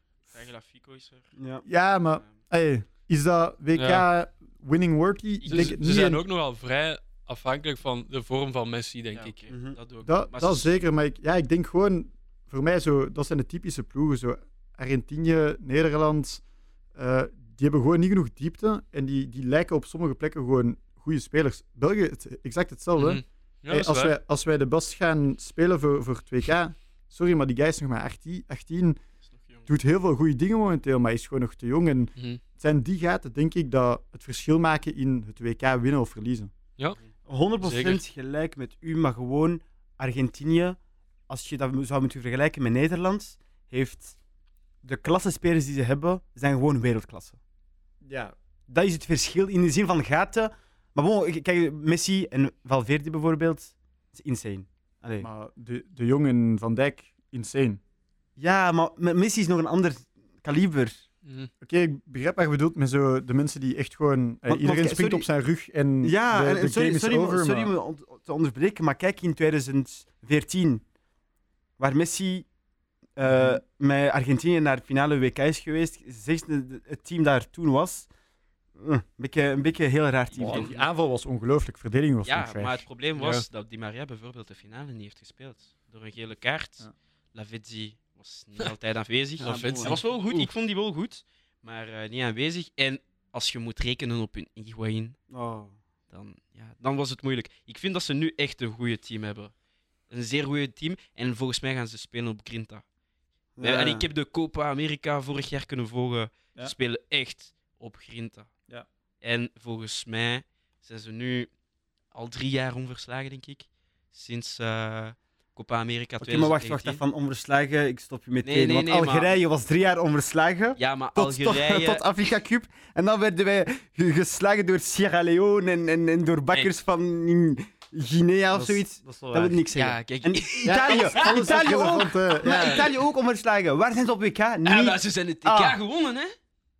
Fico is er. Ja. Ja, maar Ehm, hey, is dat WK Ja. winning worthy? Ik Ze, denk het ze niet. zijn En ook nogal vrij afhankelijk van de vorm van Messi, denk ja, ik. oké, Mhm. Dat doe ik. Dat, Maar dat ze- zeker, maar ik, ja, ik denk gewoon... Voor mij, zo, dat zijn de typische ploegen. Zo, Argentinië, Nederland, eh, die hebben gewoon niet genoeg diepte. En die, die lijken op sommige plekken gewoon goede spelers. België, het, exact hetzelfde. hè. Mhm. Ja, Hey, dat is als, waar. wij, als wij de best gaan spelen voor, voor 2K, sorry, maar die guy is nog maar 18, 18, is nog jong. doet heel veel goede dingen momenteel, maar is gewoon nog te jong. En Mhm. het zijn die gaten, denk ik, dat het verschil maken in het WK winnen of verliezen. 100% Zeker. gelijk met u, maar gewoon Argentinië, als je dat mo- zou moeten vergelijken met Nederland, heeft de klassenspelers die ze hebben, zijn gewoon wereldklasse. Ja. Dat is het verschil in de zin van gaten. Maar bon, k- kijk, Messi en Valverde bijvoorbeeld, dat is insane. Allee. Maar de, de jongen Van Dijk, insane. Ja, maar met Messi is nog een ander kaliber. Mhm. Oké, ik begrijp wat je bedoelt met zo de mensen die echt gewoon... eh, Want- iedereen want- springt sorry. op zijn rug en Ja, de, en, de en sorry, game is sorry, om- over. sorry maar- om on- te onderbreken, maar kijk in 2014, waar Messi eh, Mhm. met Argentinië naar de finale WK is geweest, zegt de- de- het team daar toen was, eh, een beetje een beetje een heel raar team. Wow, vind ik. die aanval was ongelooflijk, verdediging was Ja, gewoon trash. maar het probleem Ja. was dat Di Maria bijvoorbeeld de finale niet heeft gespeeld. Door een gele kaart. Ja. Lavezzi was niet altijd aanwezig. Ja, Lavezzi. Hij was wel goed, Oeh. ik vond die wel goed. Maar eh, niet aanwezig. En als je moet rekenen op hun Higuain, Oh. dan, ja, dan was het moeilijk. Ik vind dat ze nu echt een goede team hebben. Een zeer goede team. En volgens mij gaan ze spelen op Grinta. We- Ja. en ik heb de Copa America vorig jaar kunnen volgen. Eh. Ja. Ze spelen echt op Grinta. Ja. En volgens mij zijn ze nu al drie jaar onverslagen, denk ik. Sinds eh, Copa America Oké, maar wacht, wacht, 2019. van onverslagen, ik stop je meteen. Nee, nee, want nee, maar- Algerije was drie jaar onverslagen. Ja, maar Tot, tot, Algerije... tot Afrika Cup. En dan werden wij ge- geslagen door Sierra Leone en, en, en door bakkers van in Guinea of zoiets. Dat is Dat wil niks zeggen. ja, kijk. En Italië, Italië ook. Maar Italië ook onverslagen. Waar zijn ze op WK? Ah, Niet. maar ze zijn het TK Ah. gewonnen, hè?